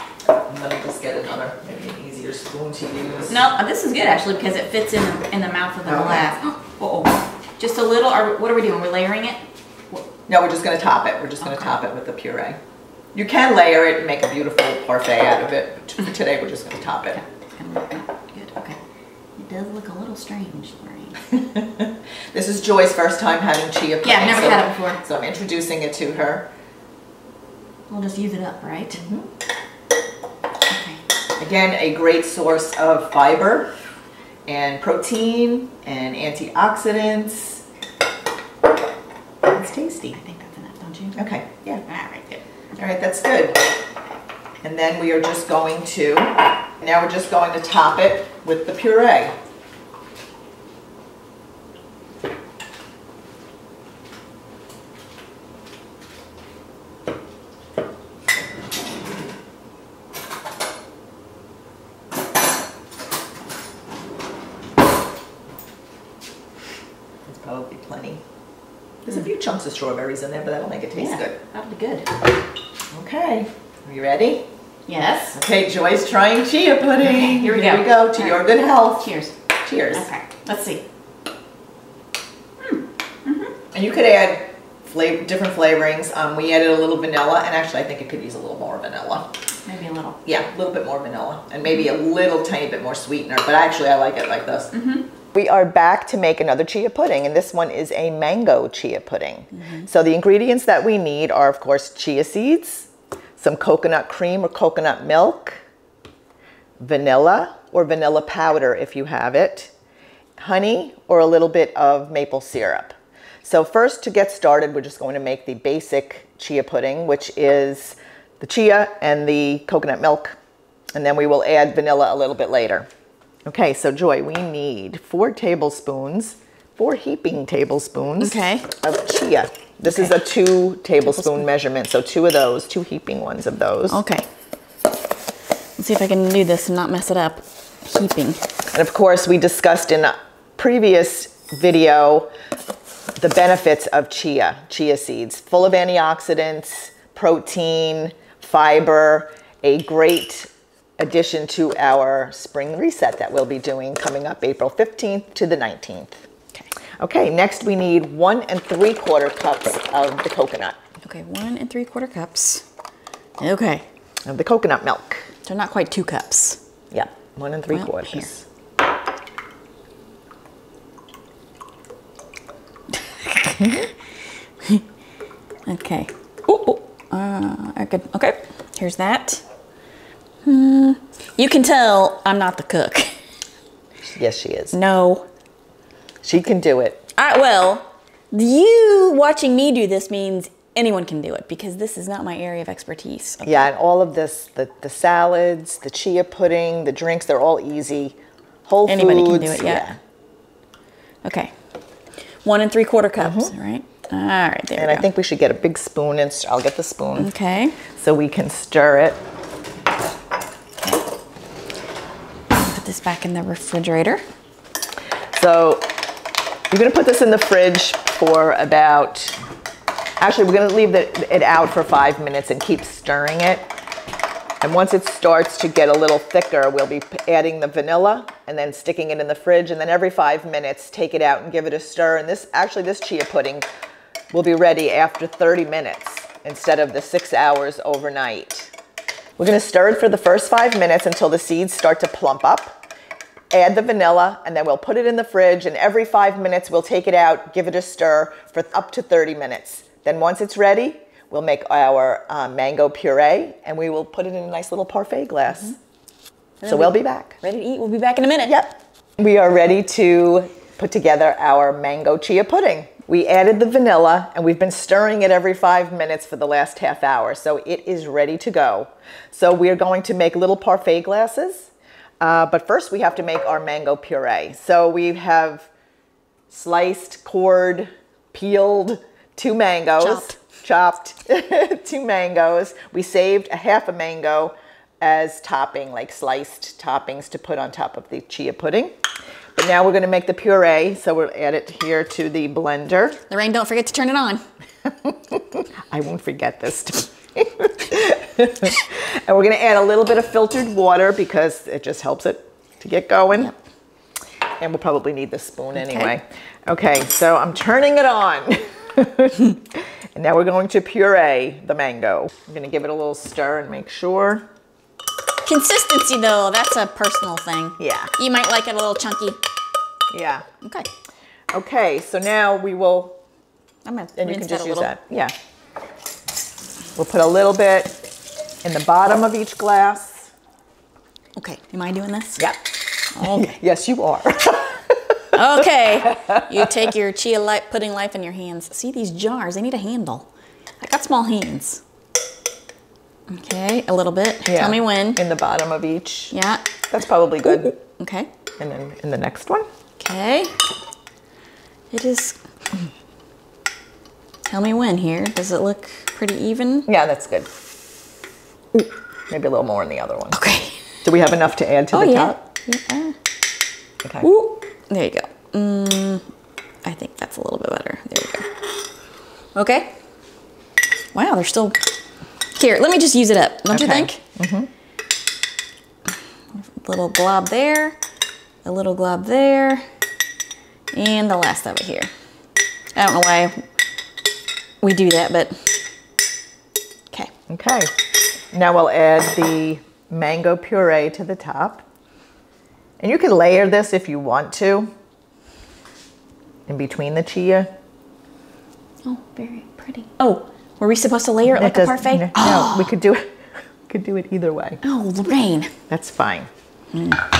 And then I'll just get another, maybe an easier spoon to use. No, uh, this is good actually because it fits in in the mouth of the Okay. glass. Oh, oh. Just a little. Are, what are we doing? We're layering it. No, we're just gonna top it. We're just gonna Okay. top it with the puree. You can layer it and make a beautiful parfait out of it. but For today, we're just gonna top it. It's good. Okay. It does look a little strange, Lorraine. This is Joy's first time having chia pudding. Yeah, I've never so- had it before. So I'm introducing it to her. We'll just use it up, right? Mm-hmm. Okay. Again, a great source of fiber and protein and antioxidants. It's tasty. I think that's enough, don't you? Okay, yeah. All right, good. All right, that's good. And then we are just going to, now we're just going to top it with the puree. It's probably plenty. There's a few chunks of strawberries in there, but that'll make it taste yeah, good. That'll be good. Okay, are you ready? Yes. Okay, Joy's trying chia pudding. Okay, here we Here go. we go, to All your right. good health. Cheers. Cheers. Okay. Let's see. Hmm, mm-hmm. And you could add flavor, different flavorings. Um, we added a little vanilla, and actually I think it could use a little more vanilla. Maybe a little. Yeah, a little bit more vanilla, and maybe a little tiny bit more sweetener, but actually I like it like this. Mm-hmm. We are back to make another chia pudding, and this one is a mango chia pudding. So the ingredients that we need are, of course, chia seeds, some coconut cream or coconut milk, vanilla or vanilla powder if you have it, honey, or a little bit of maple syrup. So first to get started, we're just going to make the basic chia pudding, which is the chia and the coconut milk, and then we will add vanilla a little bit later. Okay, so Joy, we need four tablespoons, four heaping tablespoons Okay. of chia. This is a two tablespoon measurement, so two of those, two heaping ones of those. Okay. Let's see if I can do this and not mess it up. Heaping. And of course, we discussed in a previous video the benefits of chia, chia seeds, full of antioxidants, protein, fiber, a great addition to our spring reset that we'll be doing coming up April 15th to the 19th. Okay. Okay, next we need one and three quarter cups of the coconut, Okay, one and three quarter cups. Okay. of the coconut milk. So not quite two cups. Yeah, one and three Well, quarters. Okay. Oh, oh. Uh, good. Okay. Here's that. Hmm. You can tell I'm not the cook. Yes, she is. No. She can do it. I, well, you watching me do this means anyone can do it because this is not my area of expertise. Yeah, and all of this, the, the salads, the chia pudding, the drinks, they're all easy. Whole Anybody can do it, yeah. Okay. One and three quarter cups, all right? All right, there And I think we should get a big spoon and I'll get the spoon Okay. so we can stir it. This back in the refrigerator. So You're gonna put this in the fridge for about, actually we're gonna leave it out for five minutes and keep stirring it. And once it starts to get a little thicker, we'll be adding the vanilla and then sticking it in the fridge. And then every five minutes, take it out and give it a stir. And this, actually this chia pudding will be ready after 30 minutes instead of the six hours overnight. We're gonna stir it for the first five minutes until the seeds start to plump up add the vanilla, and then we'll put it in the fridge, and every five minutes we'll take it out, give it a stir for up to 30 minutes. Then once it's ready, we'll make our um, mango puree, and we will put it in a nice little parfait glass. Mm -hmm. So we'll be back. Ready to eat. We'll be back in a minute. Yep. We are ready to put together our mango chia pudding. We added the vanilla and we've been stirring it every five minutes for the last half hour. So it is ready to go. So we're going to make little parfait glasses uh, but first we have to make our mango puree. So we have sliced, cored, peeled two mangoes. Chopped. Chopped two mangoes. We saved a half a mango as topping, like sliced toppings to put on top of the chia pudding. But now we're gonna make the puree, so we'll add it here to the blender. Lorraine, don't forget to turn it on. I won't forget this and we're gonna add a little bit of filtered water because it just helps it to get going. Yep. And we'll probably need the spoon okay. anyway. Okay, so I'm turning it on. and now we're going to puree the mango. I'm gonna give it a little stir and make sure. Consistency though, that's a personal thing. Yeah. You might like it a little chunky. Yeah. Okay. Okay, so now we will, I'm gonna and you can just use that. Yeah. We'll put a little bit in the bottom of each glass. Okay, am I doing this? Yeah. Oh. Okay. yes, you are. okay, you take your chia light, pudding life in your hands. See these jars, they need a handle. I got small hands. Okay, a little bit. Yeah. Tell me when. In the bottom of each. Yeah. That's probably good. Okay. And then in the next one. Okay. It is, tell me when here. Does it look pretty even? Yeah, that's good. Maybe a little more in the other one. Okay. Do we have enough to add to oh, the yeah. top? Yeah. Okay. Ooh, there you go. Mm, I think that's a little bit better. There we go. Okay. Wow, they're still... Here, let me just use it up, don't okay. you think? Mm-hmm. A little glob there, a little glob there, and the last of it here. I don't know why we do that, but okay. Okay. Now we'll add the mango puree to the top. And you can layer this if you want to in between the chia. Oh, very pretty. Oh, were we supposed to layer it like does, a parfait? No, oh. we could do it. could do it either way. Oh, Lorraine. That's fine. Mm.